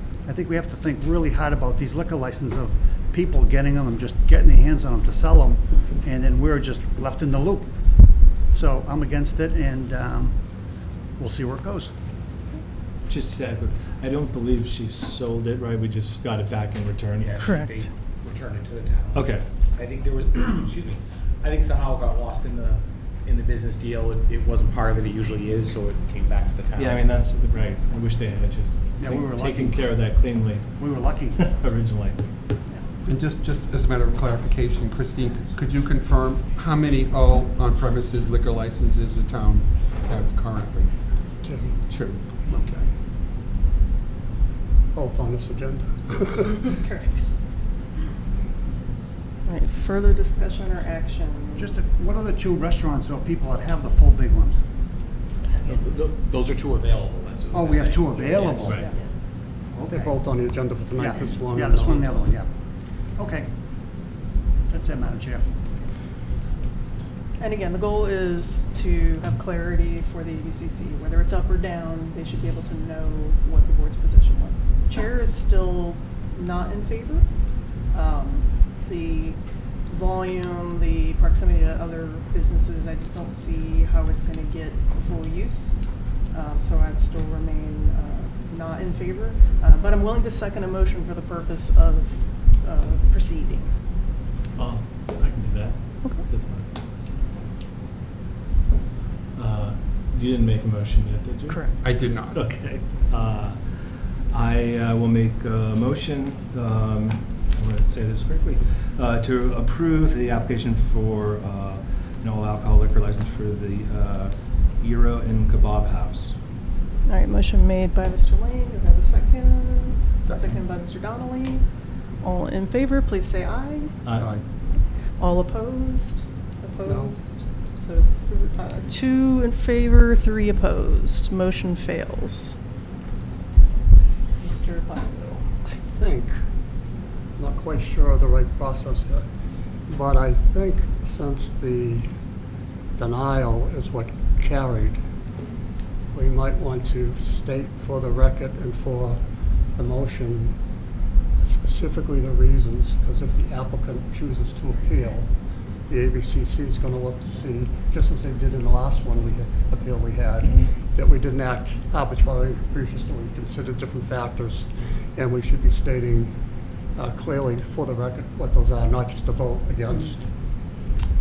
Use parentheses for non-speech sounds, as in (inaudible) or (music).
I think we have to think really hard about these liquor licenses of people getting them and just getting their hands on them to sell them, and then we're just left in the loop. So I'm against it, and um, we'll see where it goes. Just, uh, I don't believe she sold it, right? We just got it back in return. Yeah, Correct. They returned it to the town. Okay. I think there was, (clears throat) excuse me, I think somehow it got lost in the, in the business deal. It- It wasn't part of it, it usually is, so it came back to the town. Yeah, I mean, that's, Um, right. I wish they had just Yeah, we were lucky. taken care of that cleanly We were (laughs) lucky. originally. And just, just as a matter of clarification, Christine, could you confirm how many all on-premises liquor licenses the town have currently? Two, Two, okay. both on this agenda. Correct. All right, further discussion or action? Just, a- what are the two restaurants or people that have the full big ones? Th- th- Those are two available, that's what Oh, they're we have saying. two available. Right. They're Okay. both on the agenda for Yeah, tonight, this one. Yeah, and this the one and the other. other one, yeah. Okay. That's it, Madam Chair. And again, the goal is to have clarity for the ABCC, whether it's up or down, they should be able to know what the board's position was. Chair is still not in favor. Um, The volume, the proximity to other businesses, I just don't see how it's gonna get full use. Um, So I would still remain uh, not in favor, Uh, but I'm willing to second a motion for the purpose of uh, proceeding. Um, I can do that. Okay. That's fine. Uh, You didn't make a motion yet, did you? Correct. I did not. Okay. Uh, I uh, will make a motion, um, I want to say this correctly, uh, to approve the application for uh, an all alcohol liquor license for the uh, Euro and Kebab House. All right, motion made by Mr. Lane, do I have a second? Second. Second by Mr. Donnelly. All in favor, please say aye. Uh, Aye. All opposed? Opposed? So th- uh, two in favor, three opposed. Motion fails. Mr. Plasko. I think, I'm not quite sure of the right process here, but I think since the denial is what carried, we might want to state for the record and for the motion specifically the reasons, because if the applicant chooses to appeal, the ABCC is going to look to see, just as they did in the last one we, appeal we had, Mm-hmm. that we didn't act arbitrarily and capriciously, we considered different factors, and we should be stating uh, clearly for the record what those are, not just a vote against. Mm-hmm.